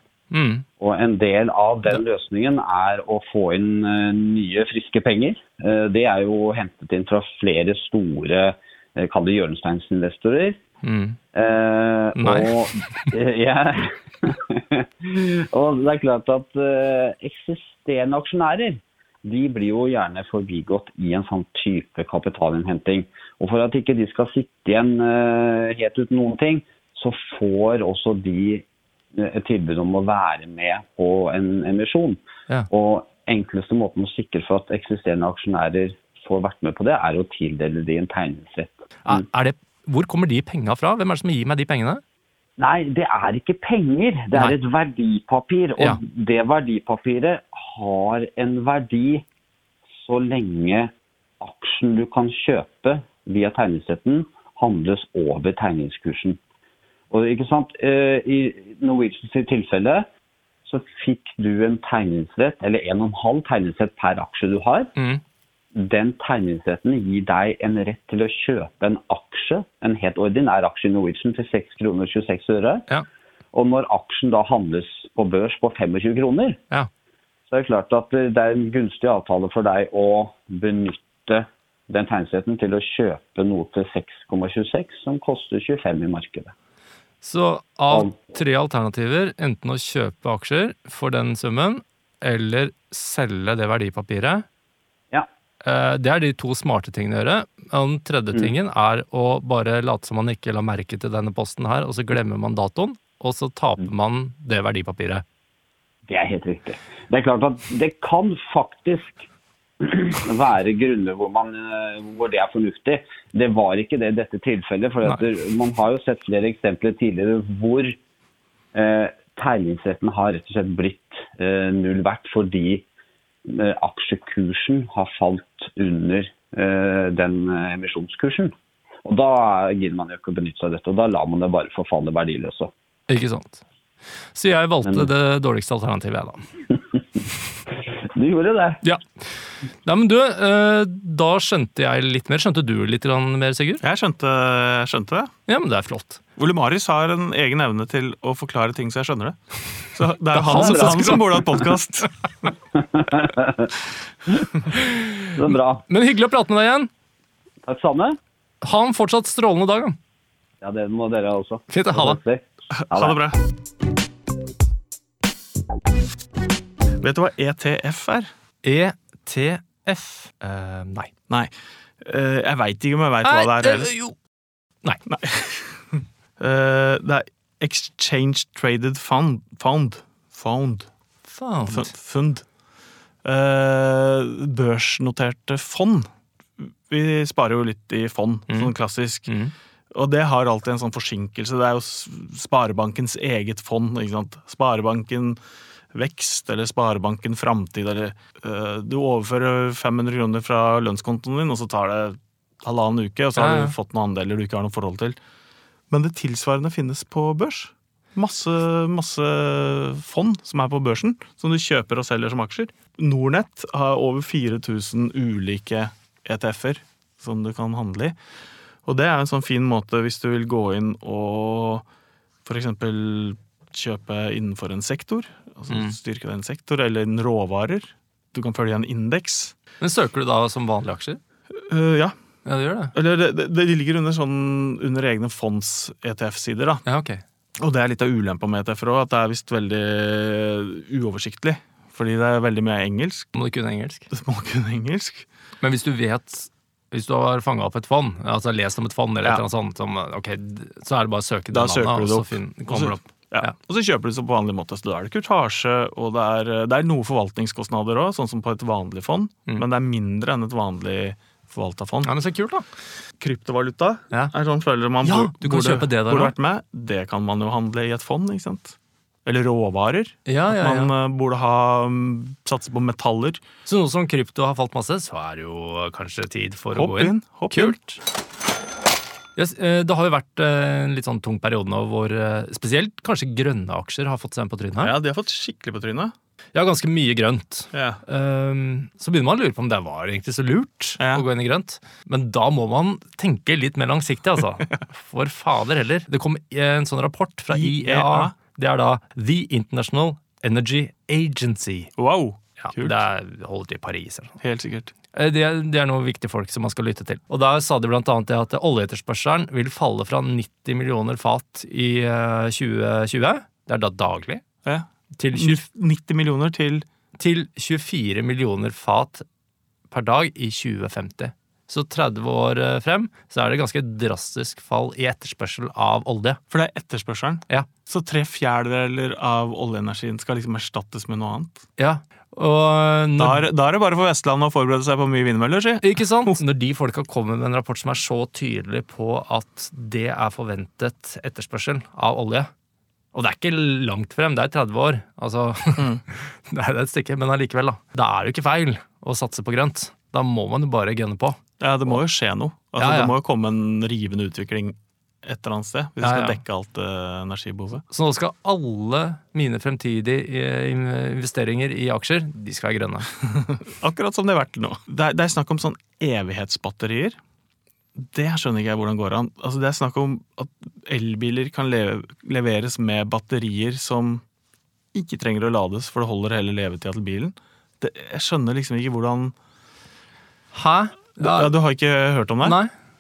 Mm. Og en del av den løsningen er å få inn eh, nye, friske penger. Eh, det er jo hentet inn fra flere store eh, kall det hjørnesteinsinvestorer. Mm. Eh, Nei. Og, eh, ja. og det er klart at eh, eksisterende aksjonærer de blir jo gjerne forbigått i en sånn type kapitalinnhenting. Og for at ikke de skal sitte igjen eh, helt uten noen ting, så får også de eh, et tilbud om å være med på en emisjon. Ja. Og enkleste måten å sikre for at eksisterende aksjonærer får vært med på det, er å tildele de en tegningsrett. Er, er det, hvor kommer de penga fra? Hvem er det som gir meg de pengene? Nei, det er ikke penger. Det er Nei. et verdipapir. Og Ja. det verdipapiret har en verdi så lenge aksjen du kan kjøpe via tegningsretten, handles over tegningskursen. Og ikke sant, eh, I Norwegians tilfelle så fikk du en tegningsrett, eller en og en halv tegningsrett per aksje du har. Mm. Den tegningsretten gir deg en rett til å kjøpe en aksje, en helt ordinær aksje i Norwegian, til 6 kroner 26 øre. Ja. Og når aksjen da handles på børs på 25 kroner, Ja. så er det klart at det er en gunstig avtale for deg å benytte den tegnsretten til å kjøpe noe til 6,26 som koster 25 i markedet. Så av Om- tre alternativer, enten å kjøpe aksjer for den summen, eller selge det verdipapiret, Ja, eh, det er de to smarte tingene å gjøre. Og den tredje tingen er å bare late som man ikke la merke til denne posten her, og så glemmer man datoen, og så taper man det verdipapiret. det er helt riktig. Det er klart at det kan faktisk være grunner hvor, man, eh, hvor det er fornuftig. Det var ikke det i dette tilfellet. For at Nei. det- man har jo sett flere eksempler tidligere hvor eh, tegningsretten har rett og slett blitt eh, null verdt fordi eh, aksjekursen har falt under eh, den eh, emisjonskursen. Og da gidder man jo ikke å benytte seg av dette, og da lar man det bare forfalle verdiløse. Ikke sant? Så jeg valgte Men- det dårligste alternativet, jeg, da. Du gjorde det. Ja. Nei, men du, eh, da skjønte jeg litt mer. Skjønte du litt grann mer, Sigurd? Jeg skjønte, jeg skjønte det. Ja, men det er flott. Ole Marius har en egen evne til å forklare ting så jeg skjønner det. Så Det er jo han, han som- som han som burde hatt podkast. Det var bra. Men hyggelig å prate med deg igjen. Takk, Sanne. Ha en fortsatt strålende dag. da. Ja, det må dere også. Fint, ha det. Ha det bra. Vet du hva ETF er? ETF E Eh, Nei. Nei. Eh, Jeg veit ikke om jeg veit hva det er. Nei, heller. eh, jo. Eh, Det er Exchange Traded Fund. Fund. Fund. Fund. Faen. fund. Eh, børsnoterte fond. Vi sparer jo litt i fond, sånn klassisk. Mm. Og det har alltid en sånn forsinkelse. Det er jo s- Sparebankens eget fond. ikke sant? Sparebanken Vekst eller Sparebanken Framtid eller eh, Du overfører 500 kroner fra lønnskontoen din, og så tar det halvannen uke, og så har Ja, ja. du fått noen andeler du ikke har noe forhold til. Men det tilsvarende finnes på børs. Masse, masse fond som er på børsen, som du kjøper og selger som aksjer. Nordnett har over 4000 ulike ETF-er som du kan handle i. Og det er en sånn fin måte hvis du vil gå inn og f.eks. kjøpe innenfor en sektor. Altså Mm. styrke den sektor, eller en råvarer. Du kan følge en indeks. Men søker du da som vanlige aksjer? Eh, ja. Ja, det gjør det. Eller det, det, det ligger under, sånn, under egne fonds-ETF-sider, da. Ja, ok. Og det er litt av ulempa med ETF-er òg, at det er visst veldig eh, uoversiktlig. Fordi det er veldig mye engelsk. Må du kunne engelsk? Du må kunne engelsk. Men hvis du vet hvis du har fanga opp et fond, altså lest om et fond, eller et Ja. eller annet sånt, som, ok, d- så er det bare å søke det Da navnet, søker du og det så opp. fin, Og så- kommer det opp. Ja. Ja. Og så kjøper du det på vanlig måte. Så da er det kurtasje, og det er, eh, det er noe forvaltningskostnader òg, sånn som på et vanlig fond, Mm. men det er mindre enn et vanlig forvalta fond. Ja, men Så kult, da! Kryptovaluta Ja. er sånn føler man Ja, bor- du kan burde- kjøpe det der burde også. vært med. Det kan man jo handle i et fond, ikke sant. Eller råvarer. Ja, ja, ja. Man eh, burde ha mm, satse på metaller. Så nå som krypto har falt masse, så er det jo kanskje tid for å Hopp gå inn. inn. Hopp Kult. Yes, eh, det har jo vært eh, en litt sånn tung periode nå hvor eh, spesielt kanskje grønne aksjer har fått seg en på trynet her. Ja, de har fått skikkelig på trynet. Ja, ganske mye grønt. Ja. Ehm, så begynner man å lure på om det var egentlig så lurt Ja. å gå inn i grønt. Men da må man tenke litt mer langsiktig, altså. For fader heller. Det kom en sånn rapport fra IEA. IEA. Det er da The International Energy Agency. Wow! Ja, Kult. det er, holder til Paris eller noe. Helt sikkert. Eh, Det, er- det er noen viktige folk som man skal lytte til. Og Der sa de blant annet det at oljeetterspørselen vil falle fra 90 millioner fat i eh, 2020, det er da daglig, Ja. til, 20, 90 millioner til til 24 millioner fat per dag i 2050. Så 30 år eh, frem så er det ganske drastisk fall i etterspørsel av olje. For det er etterspørselen. Ja. Så tre fjerdedeler av oljeenergien skal liksom erstattes med noe annet. Ja, og eh, Da når, er, da er det bare for Vestlandet å forberede seg på mye vindmøller, si. ikke sant? når de folka kommer med en rapport som er så tydelig på at det er forventet etterspørsel av olje Og det er ikke langt frem, det er 30 år. Altså, det er et stykke, men allikevel, da. Da er det jo ikke feil å satse på grønt. Da må man jo bare gunne på. Ja, det må jo skje noe. Altså, Ja, ja. Det må jo komme en rivende utvikling et eller annet sted. Hvis vi Ja, skal ja. dekke alt eh, energibehovet. Så nå skal alle mine fremtidige eh, investeringer i aksjer, de skal være grønne. Akkurat som det har vært til nå. Det er, det er snakk om sånn evighetsbatterier. Det skjønner ikke jeg hvordan går an. Altså, det er snakk om at elbiler kan leve, leveres med batterier som ikke trenger å lades, for det holder hele levetida til bilen. Det, jeg skjønner liksom ikke hvordan Hæ? ja, Du har ikke hørt om det? Nei.